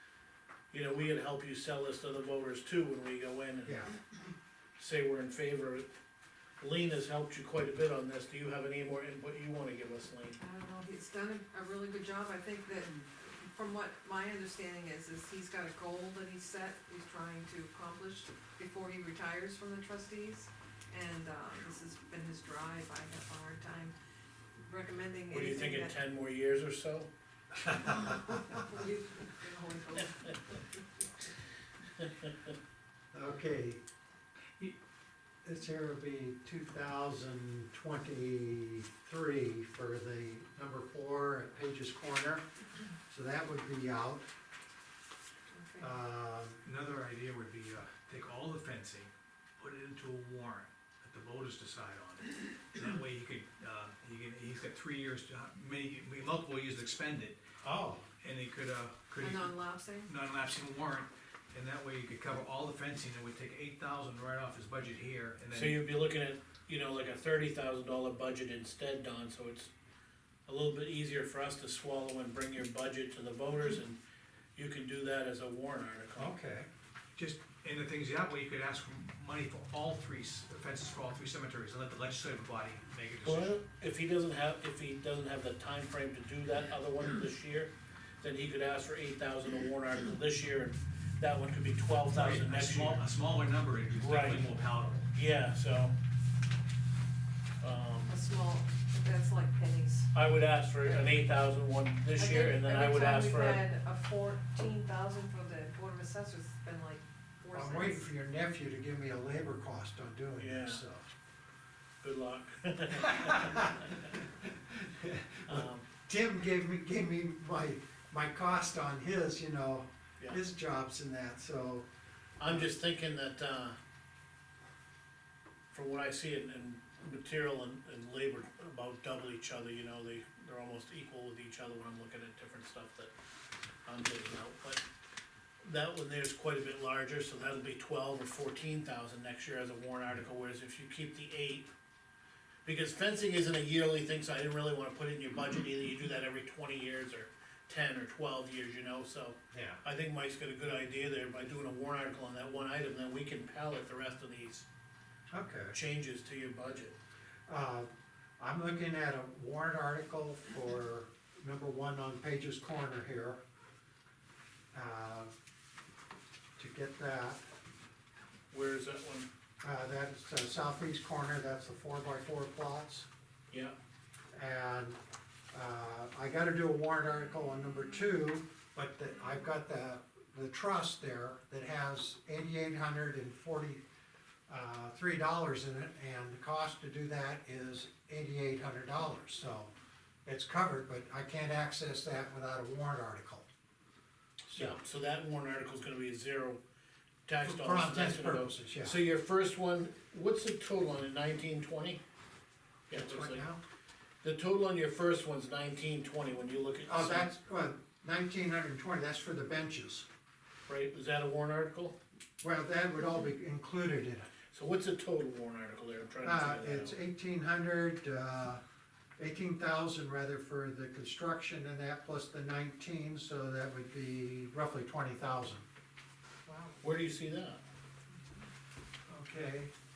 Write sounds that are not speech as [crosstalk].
You know, we can help you sell this to the voters too when we go in and Yeah, say we're in favor. of it. Lean has helped you quite a bit on this, do you have any more input you wanna give us, Lean? I don't know, he's done a- a really good job, I think that, from what my understanding is, is he's got a goal that he's set, he's trying to accomplish before he retires from the trustees, and, uh, this has been his drive, I have a hard time recommending What do you anything think, in that. ten more years or so? [laughs] You can always hope. okay. This here will be two thousand twenty-three for the number four at Page's Corner, so that would be out. Okay. Um, Another idea would be, uh, take all the fencing, put it into a warrant, that the voters decide on it. That way he could, uh, he can, he's got three years, to many, multiple years to expend it, Oh, and he could, uh, could. A non-lapsing, non-lapsing warrant, and that way you could cover all the fencing, and we'd take eight thousand right off his budget here, and So then. you'd be looking at, you know, like a thirty thousand dollar budget instead, Don, so it's a little bit easier for us to swallow and bring your budget to the voters, and you can do that as a warrant article. Okay. Just, and the things, that way you could ask for money for all three s- fences for all three cemeteries, and let the legislative body make a decision. Well, if he doesn't have, if he doesn't have the time frame to do that other one this year, then he could ask for eight thousand a warrant article this year, and that one could be twelve thousand A next small, year. a smaller number, it's definitely Right. more palatable. Yeah, so. Um, a small, that's like pennies. I would ask for an eight thousand one this year, and then I would ask for, Every time a- we've had a fourteen thousand for the board of assessors, it's been like four cents. I'm waiting for your nephew to give me a labor cost on doing Yeah. this, so. good luck. [laughs] Um, [laughs] Tim gave me, gave me my, my cost on his, you know, Yeah. his jobs and that, so, I'm just thinking that, uh, from what I see in, in material and, and labor about double each other, you know, they, they're almost equal with each other when I'm looking at different stuff that I'm digging out, but that one there's quite a bit larger, so that'll be twelve or fourteen thousand next year as a warrant article, whereas if you keep the eight, because fencing isn't a yearly thing, so I didn't really wanna put it in your budget either, you do that every twenty years or ten or twelve years, you know, so. Yeah. I think Mike's got a good idea there, by doing a warrant article on that one item, then we can pallet the rest of these okay. changes to your budget. Uh, I'm looking at a warrant article for number one on Page's Corner here. uh, To get that, Where is that one? uh, that's uh, southeast corner, that's the four by four plots. Yeah, And, uh, I gotta do a warrant article on number two, but the- I've got the, the trust there that has eighty-eight hundred and forty, uh, three dollars in it, and the cost to do that is eighty-eight hundred dollars, so it's covered, but I can't access that without a warrant article. yeah, so that warrant article's gonna be a zero tax For dollars. so that's content gonna go- purposes, yeah. So your first one, what's the total on it, nineteen twenty? Yeah, it That's looks what like, now? the total on your first one's nineteen twenty, when you look at. Oh, some- that's, well, nineteen hundred and twenty, that's for the benches. Right, is that a warrant article? Well, that would all be included in it. So what's the total warrant article there, I'm trying Uh, to figure that out. it's eighteen hundred, uh, eighteen thousand rather for the construction and that, plus the nineteen, so that would be roughly twenty thousand. Wow. Where do you see that? Okay,